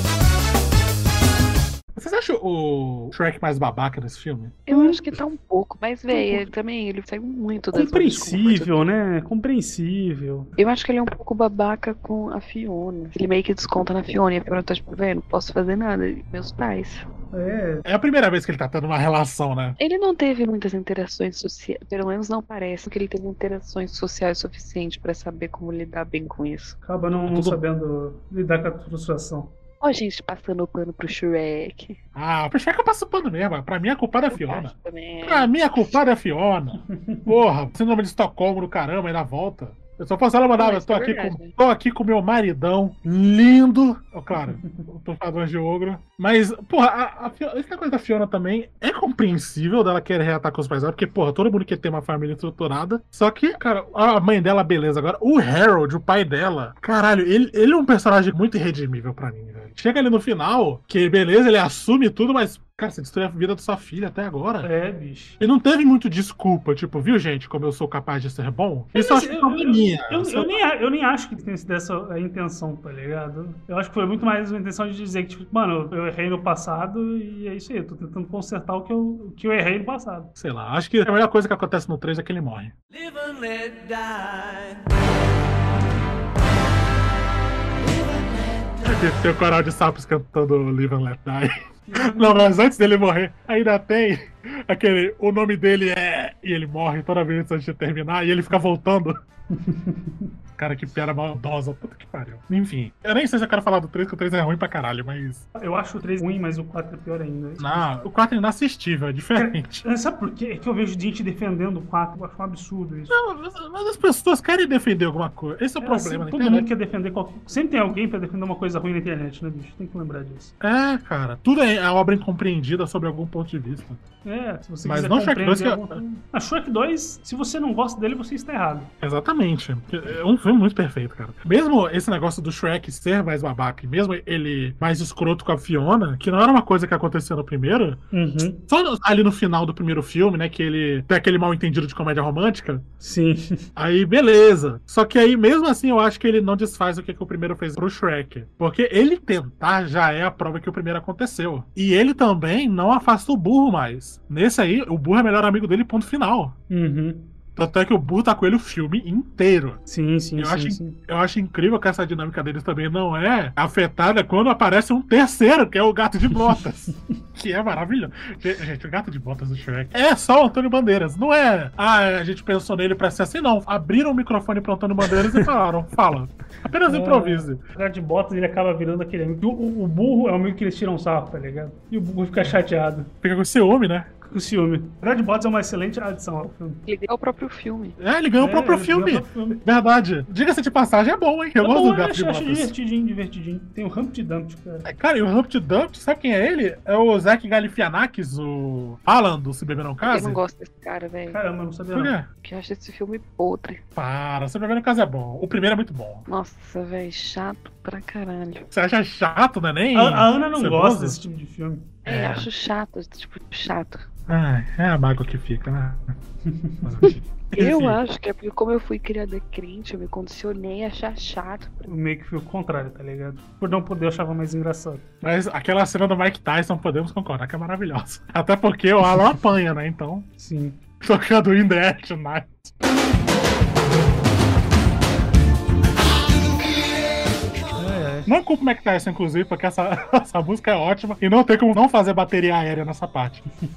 Vocês acham o Shrek mais babaca nesse filme? Eu acho que tá um pouco, mas, velho, também ele saiu muito das zonas de conforto Compreensível, né? Compreensível. Eu acho que ele é um pouco babaca com a Fiona. Ele meio que desconta na Fiona e a Fiona tá tipo, velho, não posso fazer nada. e Meus pais. É. É a primeira vez que ele tá tendo uma relação, né? Ele não teve muitas interações sociais, pelo menos não parece que ele teve interações sociais suficientes pra saber como lidar bem com isso. Acaba não, não Tudo- sabendo lidar com a frustração. Ó, gente, passando o pano pro Shrek. Ah, pro Shrek eu passo pano mesmo. Pra mim a culpada é a Fiona. Acho também. Pra mim a culpada é a Fiona. Porra, síndrome de Estocolmo do caramba, aí na volta. Eu só posso ela mandar, Não, eu isso tô é aqui, com, verdade. tô aqui com meu maridão, lindo. Ó, claro, tô falando de ogro. Mas, porra, a, a Fiona, essa coisa da Fiona também é compreensível dela querer reatar com os pais dela, porque, porra, todo mundo quer ter uma família estruturada. Só que, cara, a mãe dela, beleza. Agora, o Harold, o pai dela, caralho, ele, ele é um personagem muito irredimível pra mim, velho. Chega ali no final, que beleza, ele assume tudo, mas Cara, você destruiu a vida da sua filha até agora. É, bicho. E não teve muito desculpa, tipo, viu, gente, como eu sou capaz de ser bom? Isso eu acho que é assim, eu, eu, probleminha. eu- sabe? eu nem, a- eu nem acho que tenha sido essa a intenção, tá ligado? Eu acho que foi muito mais uma intenção de dizer que, tipo, mano, eu errei no passado e é isso aí, eu tô tentando consertar o que eu, o que eu errei no passado. Sei lá, acho que a melhor coisa que acontece no 3 é que ele morre. Tem- Tem o coral de sapos cantando Live and Let Die. Não, mas antes dele morrer, ainda tem aquele. O nome dele é. E ele morre toda vez antes de terminar, e ele fica voltando. Cara, que piada maldosa, puta que pariu. Enfim, eu nem sei se eu quero falar do 3, que o 3 é ruim pra caralho, mas. Eu acho o 3 ruim, mas o 4 é pior ainda. Não, o 4 é inassistível, é diferente. Cara, Sabe por quê? É que eu vejo gente defendendo o 4, eu acho um absurdo isso. Não, mas, mas as pessoas querem defender alguma coisa. Esse é o É, problema, assim, né? todo mundo quer defender qualquer... Sempre tem alguém pra defender uma coisa ruim na internet, né, bicho? Tem que lembrar disso. É, cara, tudo é a obra incompreendida sobre algum ponto de vista. É, se você Mas quiser não Shrek compreender 2 que é- alguma coisa- Ah, Shrek 2, se você não gosta dele, você está errado. Exatamente. É um filme muito perfeito, cara. Mesmo esse negócio do Shrek ser mais babaca, e mesmo ele mais escroto com a Fiona, que não era uma coisa que acontecia no primeiro, Uhum. só no- ali no final do primeiro filme, né, que ele tem aquele mal entendido de comédia romântica, Sim. aí beleza. Só que aí, mesmo assim, eu acho que ele não desfaz o que, que o primeiro fez pro Shrek. Porque ele tentar já é a prova que o primeiro aconteceu. E ele também não afasta o burro mais. Nesse aí, o burro é o melhor amigo dele, ponto final. Uhum. Tanto é que o burro tá com ele o filme inteiro. Sim, sim, Eu sim, acho- sim. Eu acho incrível que essa dinâmica deles também não é afetada quando aparece um terceiro, que é o gato de botas. que é maravilhoso. Ge- Gente, o gato de botas do Shrek é só o Antônio Bandeiras, não é? Ah, a gente pensou nele pra ser assim, não. Abriram o microfone pro Antônio Bandeiras e falaram: fala. Apenas improvise. O cara de botas, ele acaba virando aquele amigo. O, o- o burro é o amigo que eles tiram sarro, tá ligado? E o burro fica chateado. Fica com ciúme, né? Fica com ciúme. O cara de botas é uma excelente adição ao filme. Ele é o próprio filme. É, ele ganhou o É, próprio ele filme. ganhou o próprio filme. Verdade. Diga-se de passagem, é bom, hein? Eu Tá gosto bom, do eu gato de acho, acho botas. divertidinho, divertidinho. Tem o Humpty Dumpty, cara. É, Cara, e o Humpty Dumpty, sabe quem é ele? É o Zack Galifianakis, o Alan do Se Beber Não Eu Case. não gosto desse cara, velho. Caramba, não sabia Por não. quê? Porque eu acho esse filme podre. Para, seu primeiro caso é bom. O primeiro é muito bom. Nossa, velho, chato pra caralho. Você acha chato, né? Nem. A, a Ana não ceboso? gosta desse tipo de filme. É, eu acho chato, tipo, chato. Ai, é a mágoa que fica, né? Eu Enfim. acho que é porque como eu fui criada crente, eu me condicionei a achar chato. Eu meio que fui o contrário, tá ligado? Por não poder, eu achava mais engraçado. Mas aquela cena do Mike Tyson, podemos concordar que é maravilhosa. Até porque o Alan apanha, né? Então, Sim. tocando né? In The Air Tonight. É. Não culpa o Mike Tyson, inclusive, porque essa, essa música é ótima e não tem como não fazer bateria aérea nessa parte.